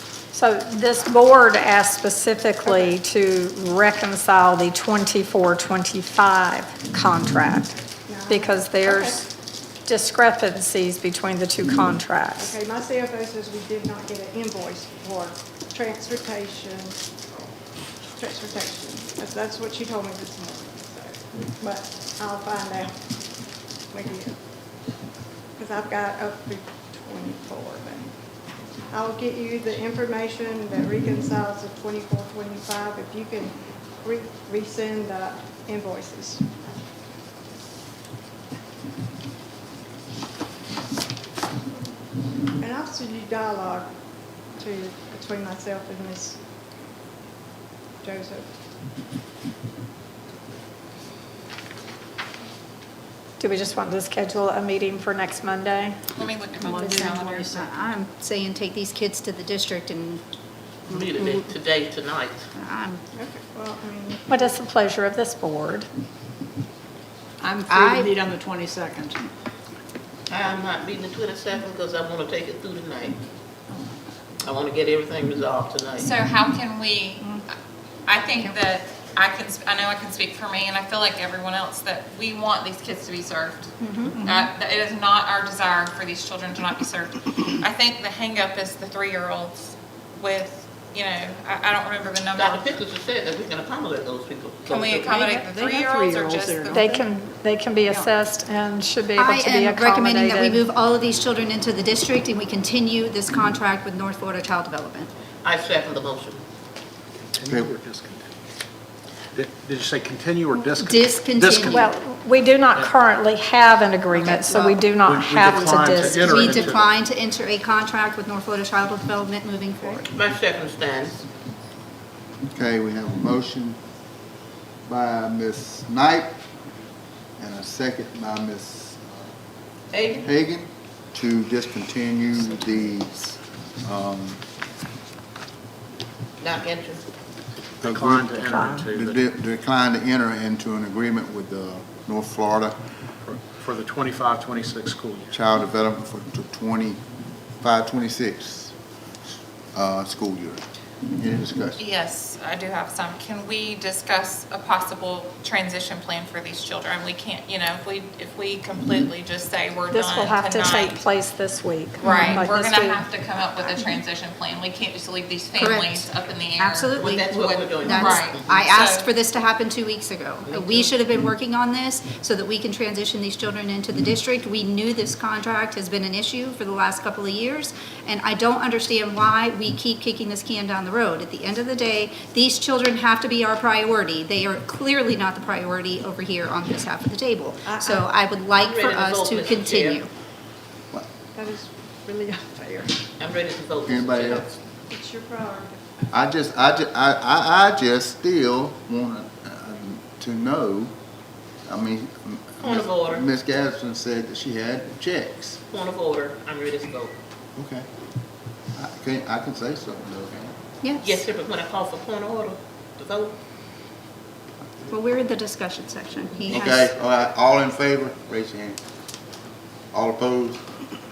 So this board asked specifically to reconcile the 24-25 contract because there's discrepancies between the two contracts. Okay, my CFO says we did not get an invoice for transportation, transportation. That's, that's what she told me this morning, so, but I'll find out with you. Because I've got up to twenty-four, but I'll get you the information that reconciles the twenty-four, twenty-five, if you can re- resend the invoices. And I'll send you dialogue to, between myself and Miss Joseph. Do we just want to schedule a meeting for next Monday? Let me look at my calendar. I- I'm saying take these kids to the district and Meet Mm-hmm. it today, tonight. I'm, Okay, well, I mean, What is the pleasure of this board? I'm I- free to meet on the 22nd. I'm not meeting the twenty-seventh because I want to take it through tonight. I want to get everything resolved tonight. So how can we, I think that I can, sp- I know I can speak for me, and I feel like everyone else, that we want these kids to be served. Mm-hmm. That, that it is not our desire for these children to not be served. I think the hangup is the three-year-olds with, you know, I, I don't remember the Dr. number. Pickles has said that we can accommodate those people. Can we accommodate the They have three-year-olds or three-year-olds just there, the? don't They can, they can be assessed and should be able to I be accommodated. am recommending that we move all of these children into the district and we continue this contract with North Florida Child Development. I second the motion. Continue or discontinue? Did did you say continue or discontinue? Discontinue. Well, we do not currently have an agreement, so we do We- not we have declined to to dis. enter We into the- decline to enter a contract with North Florida Child Development moving forward. My second stands. Okay, we have a motion by Ms. Knight and a second by Ms. Aiden? Hagan to discontinue the, um, Not interested. Decline to enter the into the- de- decline to enter into an agreement with the North Florida for the 25, 26 school year. Child Development for the twenty-five, twenty-six, uh, school year. Any discussion? Yes, I do have some. Can we discuss a possible transition plan for these children? We can't, you know, if we, if we completely just say we're done Mm-hmm. This will have to take tonight- place this week. Right, like we're this gonna week. have to come up with a transition plan. We can't just leave these Correct. families up in the air. Absolutely. Well, that's what we're doing. That's, Right. I asked So- for this to happen two weeks ago. We should have been working on this so that we can transition these children into the district. We knew this contract has been an issue for the last couple of years, and I don't understand why we keep kicking this can down the road. At the end of the day, these children have to be our priority. They are clearly not the priority over here on this half of the table. Uh-uh. So I would like I'm for ready to us vote, to Mr. Chair. continue. that is really unfair. I'm ready to vote. Mr. Anybody Chair. else? It's your priority. I just, I just, I, I, I just still want uh, to know, I mean. Point of order. Ms. Gadsden said that she had checks. Point of order, I'm ready to vote. Okay. I can, I can say something though, can Yes, sir, but when I call for point of order, to vote, Well, we're in the discussion section. He I? has. Okay, all right, all in favor, raise your hand. All opposed?